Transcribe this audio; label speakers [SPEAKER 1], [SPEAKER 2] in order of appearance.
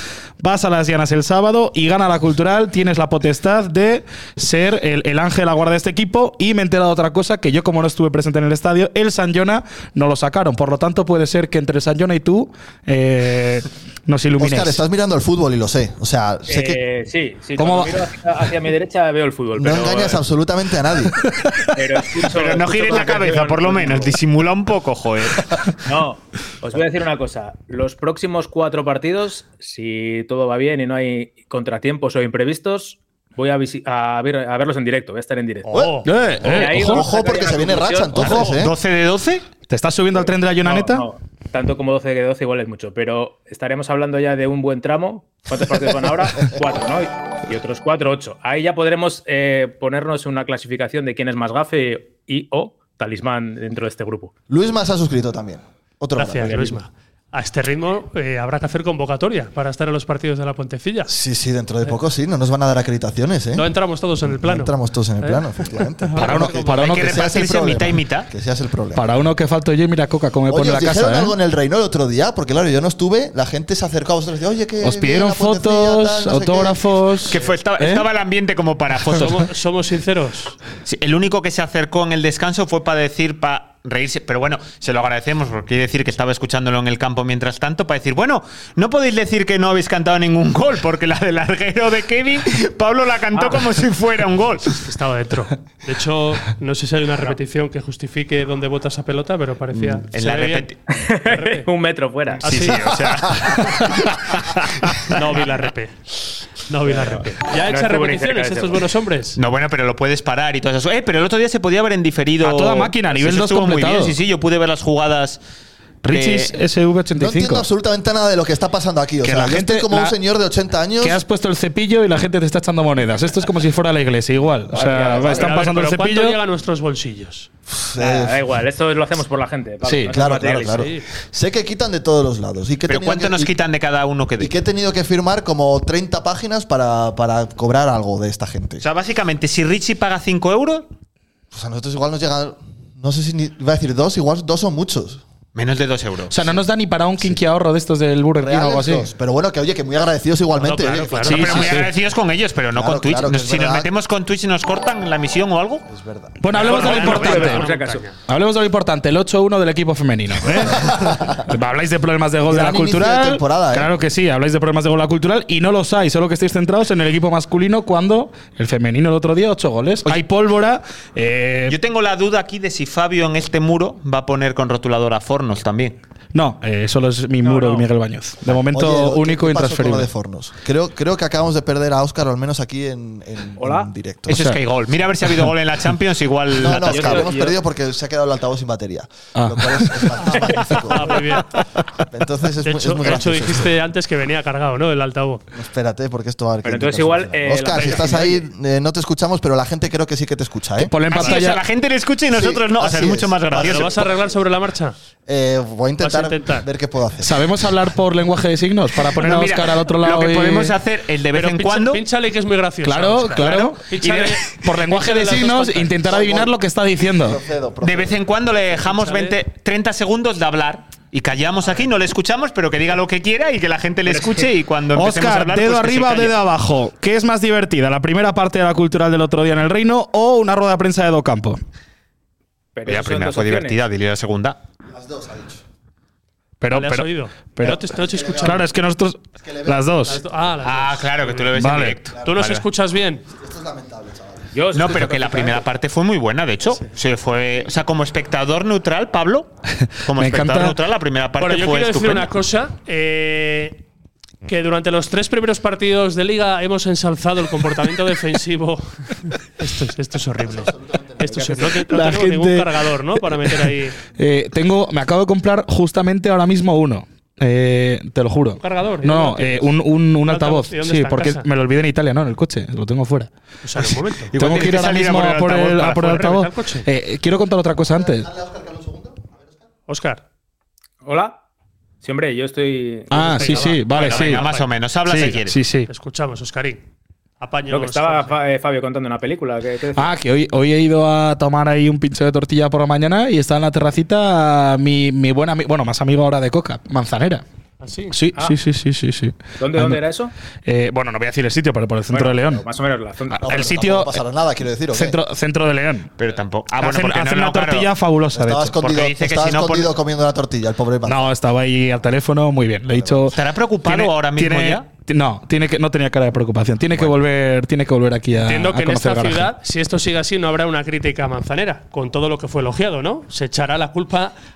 [SPEAKER 1] vas a las llanas el sábado y gana la cultural, tienes la potestad de ser el, el ángel de la guarda de este equipo. Y me he enterado de otra cosa, que yo como no estuve presente en el estadio, el San Jona no lo sacaron. Por lo tanto, puede ser que entre el San Jona y tú eh, nos ilumines.
[SPEAKER 2] Oscar, estás mirando el fútbol y lo sé. O sea, sé que
[SPEAKER 3] Eh, sí, sí.
[SPEAKER 1] ¿Cómo
[SPEAKER 3] cuando
[SPEAKER 1] va?
[SPEAKER 3] miro hacia, hacia mi derecha veo el fútbol.
[SPEAKER 2] no
[SPEAKER 3] pero,
[SPEAKER 2] engañas
[SPEAKER 3] eh,
[SPEAKER 2] absolutamente a nadie.
[SPEAKER 3] Pero, escucho-
[SPEAKER 4] Pero no
[SPEAKER 3] escucho
[SPEAKER 4] gires
[SPEAKER 3] con
[SPEAKER 4] la cabeza,
[SPEAKER 3] atención.
[SPEAKER 4] por lo menos. Disimula un poco, joder.
[SPEAKER 3] No, os voy a decir una cosa. Los próximos cuatro partidos, si todo va bien y no hay contratiempos o imprevistos, voy a, visi- a ver- a verlos en directo. Voy a estar en directo.
[SPEAKER 4] Oh.
[SPEAKER 1] Eh,
[SPEAKER 3] Y
[SPEAKER 1] eh,
[SPEAKER 3] ahí
[SPEAKER 1] ojo,
[SPEAKER 3] vamos a
[SPEAKER 2] Ojo, porque
[SPEAKER 3] sacar
[SPEAKER 2] se viene
[SPEAKER 3] la
[SPEAKER 2] racha
[SPEAKER 3] conclusión.
[SPEAKER 2] entonces, ¿eh?
[SPEAKER 4] ¿12 de 12?
[SPEAKER 1] ¿Te estás subiendo al tren de la
[SPEAKER 3] No,
[SPEAKER 1] Jonaneta?
[SPEAKER 3] no, tanto como 12 que 12 igual es mucho, pero estaremos hablando ya de un buen tramo. ¿Cuántos partidos van ahora? cuatro, ¿no? Y- Y otros cuatro, ocho. Ahí ya podremos eh, ponernos una clasificación de quién es más gafe y o talismán dentro de este grupo.
[SPEAKER 2] Luisma se ha suscrito también. Otro
[SPEAKER 5] Gracias,
[SPEAKER 2] grande.
[SPEAKER 5] Luisma. A este ritmo eh, habrá que hacer convocatoria para estar en los partidos de la Puentecilla.
[SPEAKER 2] Sí, sí, dentro
[SPEAKER 1] Eh.
[SPEAKER 2] de poco sí. No nos van a dar acreditaciones, ¿eh?
[SPEAKER 5] No entramos todos en el plano.
[SPEAKER 2] entramos todos en el
[SPEAKER 5] ¿Eh?
[SPEAKER 2] plano, efectivamente.
[SPEAKER 1] Para uno- para
[SPEAKER 4] Hay
[SPEAKER 1] uno
[SPEAKER 4] que
[SPEAKER 1] que
[SPEAKER 2] seas el
[SPEAKER 4] repartirse
[SPEAKER 2] problema.
[SPEAKER 4] mitad y mitad.
[SPEAKER 2] Que seas el problema.
[SPEAKER 1] Para uno que falto yo, mira Coca cómo me pone
[SPEAKER 2] Oye,
[SPEAKER 1] la
[SPEAKER 2] os dijeron
[SPEAKER 1] casa. ¿eh?
[SPEAKER 2] algo en el reino el otro día, porque claro, yo no estuve, la gente se acercó a vosotros y decía, oye, que.
[SPEAKER 1] Os
[SPEAKER 2] bien,
[SPEAKER 1] pidieron
[SPEAKER 2] la Pontecilla, tal,
[SPEAKER 1] fotos,
[SPEAKER 2] no sé qué".
[SPEAKER 1] autógrafos.
[SPEAKER 4] Que fue, estaba,
[SPEAKER 1] ¿Eh?
[SPEAKER 4] estaba el ambiente como para fotos.
[SPEAKER 5] Pues Somos, somos sinceros.
[SPEAKER 4] Sí, el único que se acercó en el descanso fue para decir, para reírse, pero bueno, se lo agradecemos porque quiere decir que estaba escuchándolo en el campo mientras tanto, para decir, bueno, no podéis decir que no habéis cantado ningún gol, porque la del larguero de Kevin, Pablo la cantó como si fuera un gol.
[SPEAKER 5] Estaba dentro. De hecho, no sé si hay una repetición que justifique dónde bota esa pelota, pero parecía.
[SPEAKER 4] En
[SPEAKER 5] se
[SPEAKER 4] la
[SPEAKER 5] ve bien.
[SPEAKER 4] repeti-
[SPEAKER 3] Un metro fuera.
[SPEAKER 5] ¿Ah,
[SPEAKER 4] Mm, eh, Sí, sí, o sea.
[SPEAKER 5] No vi la RP. No vi la RP. Ya he
[SPEAKER 3] No
[SPEAKER 5] hecho
[SPEAKER 3] estuvo ni cerca
[SPEAKER 5] repeticiones
[SPEAKER 3] de
[SPEAKER 5] estos
[SPEAKER 3] serlo.
[SPEAKER 5] buenos hombres.
[SPEAKER 4] No, bueno, pero lo puedes parar y todo eso. Eh, pero el otro día se podía haber en diferido.
[SPEAKER 1] A toda máquina, a nivel
[SPEAKER 4] Eso
[SPEAKER 1] dos
[SPEAKER 4] estuvo muy
[SPEAKER 1] completado.
[SPEAKER 4] bien, sí, sí, yo pude ver las jugadas.
[SPEAKER 1] Richis
[SPEAKER 4] que-
[SPEAKER 1] SV85.
[SPEAKER 2] No entiendo absolutamente nada de lo que está pasando aquí. O
[SPEAKER 1] Que
[SPEAKER 2] sea,
[SPEAKER 1] la
[SPEAKER 2] yo
[SPEAKER 1] gente-
[SPEAKER 2] estoy como un
[SPEAKER 1] la-
[SPEAKER 2] señor de 80 años. eh,
[SPEAKER 1] Que has puesto el cepillo y la gente te está echando monedas. Esto es como si fuera la iglesia, igual. O sea,
[SPEAKER 5] Vale,
[SPEAKER 1] Eh, están
[SPEAKER 5] a ver,
[SPEAKER 1] pasando el
[SPEAKER 5] pero ¿cuánto
[SPEAKER 1] cepillo.
[SPEAKER 5] llega a nuestros bolsillos?
[SPEAKER 3] Ah, da igual, esto lo hacemos por la gente. Pablo,
[SPEAKER 1] Sí,
[SPEAKER 3] no es
[SPEAKER 2] Claro, claro,
[SPEAKER 3] materialista.
[SPEAKER 2] claro. Sé que quitan de todos los lados. Y que he
[SPEAKER 4] Pero
[SPEAKER 2] tenido
[SPEAKER 4] ¿cuánto
[SPEAKER 2] que-
[SPEAKER 4] nos
[SPEAKER 2] y-
[SPEAKER 4] quitan de cada uno que
[SPEAKER 2] Y
[SPEAKER 4] dé?
[SPEAKER 2] que he tenido que firmar como 30 páginas para, para cobrar algo de esta gente.
[SPEAKER 4] O sea, básicamente, si Richie paga 5 euros,
[SPEAKER 2] Pues a nosotros igual nos llega. No sé si ni, iba a decir dos, igual dos son muchos.
[SPEAKER 4] menos de 2 euros.
[SPEAKER 1] O sea, no nos da ni para un quinqui ahorro de estos del Burger King o
[SPEAKER 2] Reales
[SPEAKER 1] algo así.
[SPEAKER 2] dos. Pero bueno, que oye, que muy agradecidos igualmente. ¿eh?
[SPEAKER 5] claro,
[SPEAKER 2] oye.
[SPEAKER 5] claro.
[SPEAKER 4] No, pero
[SPEAKER 1] sí,
[SPEAKER 4] muy
[SPEAKER 1] sí.
[SPEAKER 4] agradecidos con ellos, pero no
[SPEAKER 2] Claro,
[SPEAKER 4] con Twitch.
[SPEAKER 2] claro, que
[SPEAKER 4] Nos-
[SPEAKER 2] es
[SPEAKER 4] si nos
[SPEAKER 2] verdad.
[SPEAKER 4] metemos con Twitch y nos cortan la misión o algo.
[SPEAKER 2] Es verdad.
[SPEAKER 1] Bueno, hablemos de lo
[SPEAKER 3] Bueno,
[SPEAKER 1] importante.
[SPEAKER 3] por si acaso.
[SPEAKER 1] Hablemos de lo importante, el 8-1 del equipo femenino. ¿eh? habláis de problemas de gol de
[SPEAKER 2] Gran
[SPEAKER 1] la
[SPEAKER 2] inicio de
[SPEAKER 1] cultural.
[SPEAKER 2] temporada, ¿eh?
[SPEAKER 1] Claro que sí, habláis de problemas de gol de la cultural y no los hay, solo que estáis centrados en el equipo masculino cuando el femenino el otro día 8 goles. hay pólvora. eh,
[SPEAKER 4] Yo tengo la duda aquí de si Fabio en este muro va a poner con rotulador a Fornos también.
[SPEAKER 1] no, eh, solo es mi muro y Miguel Bañoz. De momento
[SPEAKER 2] Oye, ¿qué-
[SPEAKER 1] único
[SPEAKER 2] qué
[SPEAKER 1] e
[SPEAKER 2] pasó con lo
[SPEAKER 1] intransferible.
[SPEAKER 2] de Fornos? Creo, creo que acabamos de perder a Óscar, o al menos aquí en, en-
[SPEAKER 3] Hola.
[SPEAKER 2] en directo.
[SPEAKER 4] Eso es que hay gol. Mira a ver si ha habido gol en la Champions, igual.
[SPEAKER 2] No,
[SPEAKER 4] la
[SPEAKER 2] no,
[SPEAKER 4] atasca.
[SPEAKER 2] Óscar,
[SPEAKER 3] yo-
[SPEAKER 2] hemos
[SPEAKER 3] yo-
[SPEAKER 2] perdido porque se ha quedado el altavoz sin batería.
[SPEAKER 1] Ah.
[SPEAKER 2] Lo cual es, es magnífico.
[SPEAKER 5] Ah, muy bien.
[SPEAKER 2] Entonces es,
[SPEAKER 5] De
[SPEAKER 2] muy,
[SPEAKER 5] hecho,
[SPEAKER 2] es muy
[SPEAKER 5] de hecho,
[SPEAKER 2] gracioso.
[SPEAKER 5] dijiste antes que venía cargado, ¿no? El altavoz.
[SPEAKER 2] Espérate, porque esto va a haber que
[SPEAKER 3] Pero entonces igual,
[SPEAKER 2] intentar
[SPEAKER 3] eh,
[SPEAKER 2] solucionarlo. Óscar,
[SPEAKER 3] la
[SPEAKER 2] si
[SPEAKER 3] gente
[SPEAKER 2] estás
[SPEAKER 3] me
[SPEAKER 2] ahí, eh, no te escuchamos, pero la gente creo que sí que te escucha, ¿eh?
[SPEAKER 1] Ponle en
[SPEAKER 4] Ah, sí, o sea,
[SPEAKER 1] pantalla.
[SPEAKER 4] la gente le escucha y nosotros
[SPEAKER 2] Sí,
[SPEAKER 4] no. O sea,
[SPEAKER 2] así
[SPEAKER 4] es mucho
[SPEAKER 2] es.
[SPEAKER 4] más
[SPEAKER 2] Vale,
[SPEAKER 5] ¿Lo
[SPEAKER 4] gracioso.
[SPEAKER 5] vas a arreglar sobre la marcha?
[SPEAKER 2] Eh, voy a intentar,
[SPEAKER 5] intentar.
[SPEAKER 2] ver qué puedo hacer.
[SPEAKER 1] ¿Sabemos hablar por lenguaje de signos? Para poner
[SPEAKER 4] No,
[SPEAKER 1] a
[SPEAKER 4] mira,
[SPEAKER 1] Oscar al otro lado.
[SPEAKER 4] Lo que
[SPEAKER 1] y-
[SPEAKER 4] podemos hacer es de vez
[SPEAKER 5] Pero
[SPEAKER 4] en
[SPEAKER 5] pincha-
[SPEAKER 4] cuando.
[SPEAKER 5] Pínchale que es muy gracioso.
[SPEAKER 1] Claro,
[SPEAKER 5] Óscar.
[SPEAKER 1] claro.
[SPEAKER 5] Pínchale-
[SPEAKER 1] Y de- por lenguaje
[SPEAKER 5] pínchale
[SPEAKER 1] de
[SPEAKER 5] las dos
[SPEAKER 1] signos,
[SPEAKER 5] pantallas.
[SPEAKER 1] intentar adivinar lo que está diciendo.
[SPEAKER 2] Procedo, procedo.
[SPEAKER 4] De vez en cuando le dejamos
[SPEAKER 5] Escúchale.
[SPEAKER 4] 20, 30 segundos de hablar y callamos aquí, no le escuchamos, pero que diga lo que quiera y que la gente le escuche y cuando empecemos a
[SPEAKER 1] Oscar,
[SPEAKER 4] hablar,
[SPEAKER 1] dedo
[SPEAKER 4] pues que se
[SPEAKER 1] arriba o
[SPEAKER 4] calle.
[SPEAKER 1] dedo abajo. ¿Qué es más divertida, la primera parte de la cultural del otro día en el Reino o una rueda de prensa de Docampo?
[SPEAKER 3] Pero
[SPEAKER 4] La
[SPEAKER 3] esas son
[SPEAKER 4] primera
[SPEAKER 3] dos
[SPEAKER 4] fue
[SPEAKER 3] opciones.
[SPEAKER 4] divertida, dile la segunda.
[SPEAKER 2] Las dos, ha dicho.
[SPEAKER 1] Pero,
[SPEAKER 5] ¿Le has
[SPEAKER 1] pero,
[SPEAKER 5] oído?
[SPEAKER 1] pero-
[SPEAKER 5] no te, no te escucho.
[SPEAKER 1] claro, es que nosotros las dos.
[SPEAKER 5] Las do- Ah, las
[SPEAKER 4] Ah,
[SPEAKER 5] dos.
[SPEAKER 4] claro, que tú lo ves
[SPEAKER 1] Vale.
[SPEAKER 4] en directo.
[SPEAKER 5] Tú nos
[SPEAKER 4] Vale.
[SPEAKER 5] escuchas bien.
[SPEAKER 2] Esto es lamentable, chaval.
[SPEAKER 3] Yo os
[SPEAKER 4] No,
[SPEAKER 3] escucho
[SPEAKER 4] pero que la primera
[SPEAKER 3] perfectamente.
[SPEAKER 4] parte fue muy buena, de hecho. Se fue, o sea, como espectador neutral, Pablo, como
[SPEAKER 1] Me
[SPEAKER 4] espectador
[SPEAKER 1] encanta.
[SPEAKER 4] neutral, la primera parte
[SPEAKER 5] bueno, yo
[SPEAKER 4] fue
[SPEAKER 5] quiero decir
[SPEAKER 4] estupenda.
[SPEAKER 5] una cosa. eh, que durante los tres primeros partidos de liga hemos ensalzado el comportamiento defensivo. esto, es, esto es horrible. Esto es, no, te- no
[SPEAKER 1] La
[SPEAKER 5] tengo ningún
[SPEAKER 1] gente-
[SPEAKER 5] cargador, ¿no? Para meter ahí.
[SPEAKER 1] Eh, tengo, me acabo de comprar justamente ahora mismo uno. Eh, te lo juro.
[SPEAKER 5] cargador? ¿Y
[SPEAKER 1] No,
[SPEAKER 5] dónde lo
[SPEAKER 1] eh, un,
[SPEAKER 5] tienes?
[SPEAKER 1] un- un
[SPEAKER 5] ¿Un
[SPEAKER 1] altavoz.
[SPEAKER 5] altavoz? ¿Y dónde
[SPEAKER 1] Sí,
[SPEAKER 5] está? ¿En
[SPEAKER 1] porque
[SPEAKER 5] casa?
[SPEAKER 1] me lo olvidé en Italia, ¿no? En el coche. Lo tengo fuera.
[SPEAKER 5] O sea, en un momento.
[SPEAKER 4] Igual
[SPEAKER 1] tengo que
[SPEAKER 4] tienes
[SPEAKER 1] ir
[SPEAKER 4] que
[SPEAKER 1] ahora
[SPEAKER 4] salir a
[SPEAKER 1] mismo
[SPEAKER 4] por el
[SPEAKER 1] a por
[SPEAKER 4] altavoz
[SPEAKER 1] el,
[SPEAKER 4] para
[SPEAKER 1] a por el
[SPEAKER 5] poder
[SPEAKER 1] altavoz.
[SPEAKER 5] reventar el
[SPEAKER 1] Eh, quiero contar otra cosa antes.
[SPEAKER 5] Oscar.
[SPEAKER 3] ¿Hola? Sí, hombre, yo estoy.
[SPEAKER 1] Ah, sí,
[SPEAKER 5] venga,
[SPEAKER 1] sí,
[SPEAKER 5] va.
[SPEAKER 1] vale,
[SPEAKER 4] Bueno,
[SPEAKER 1] sí.
[SPEAKER 4] venga, más o menos, habla si
[SPEAKER 1] Sí,
[SPEAKER 4] quieres.
[SPEAKER 1] sí, sí.
[SPEAKER 5] Te escuchamos, Oscarín. Apaño.
[SPEAKER 3] Lo que estaba Fa- eh, Fabio contando una película. que- que-
[SPEAKER 1] Ah, que hoy, hoy he ido a tomar ahí un pincho de tortilla por la mañana y está en la terracita mi, mi buen amigo, bueno, más amigo ahora de Coca, Manzanera.
[SPEAKER 5] Así.
[SPEAKER 1] Sí,
[SPEAKER 3] Ah.
[SPEAKER 1] sí, sí, sí, sí, sí.
[SPEAKER 3] ¿Dónde, dónde era eso?
[SPEAKER 1] Eh, bueno, no voy a decir el sitio, pero por el centro
[SPEAKER 3] Bueno,
[SPEAKER 1] de León.
[SPEAKER 3] pero Más o menos la zona.
[SPEAKER 1] Ah,
[SPEAKER 2] No,
[SPEAKER 1] el
[SPEAKER 2] pero
[SPEAKER 1] sitio.
[SPEAKER 2] tampoco pasará nada, quiero decir. ¿o qué?
[SPEAKER 1] Centro, centro de León.
[SPEAKER 4] Pero tampoco. Ah, bueno,
[SPEAKER 1] hacen
[SPEAKER 4] porque no,
[SPEAKER 1] hacen
[SPEAKER 4] no,
[SPEAKER 1] una
[SPEAKER 4] claro.
[SPEAKER 1] tortilla fabulosa, de
[SPEAKER 2] Estaba
[SPEAKER 1] hecho.
[SPEAKER 2] escondido,
[SPEAKER 4] dice que
[SPEAKER 2] estaba
[SPEAKER 4] si no,
[SPEAKER 2] escondido
[SPEAKER 4] pone-
[SPEAKER 2] comiendo la tortilla, el pobre Paz.
[SPEAKER 1] No, estaba ahí al teléfono, muy bien. Le he dicho.
[SPEAKER 4] ¿Estará preocupado
[SPEAKER 1] tiene-
[SPEAKER 4] ahora mismo
[SPEAKER 1] tiene-
[SPEAKER 4] ya?
[SPEAKER 1] ti- No, tiene que, no tenía cara de preocupación. Tiene que volver, tiene que volver aquí a.
[SPEAKER 5] Entiendo
[SPEAKER 1] a
[SPEAKER 5] que en
[SPEAKER 1] conocer
[SPEAKER 5] esta
[SPEAKER 1] garaje.
[SPEAKER 5] ciudad, si esto sigue así, no habrá una crítica a Manzanera, con todo lo que fue elogiado, ¿no? Se echará la culpa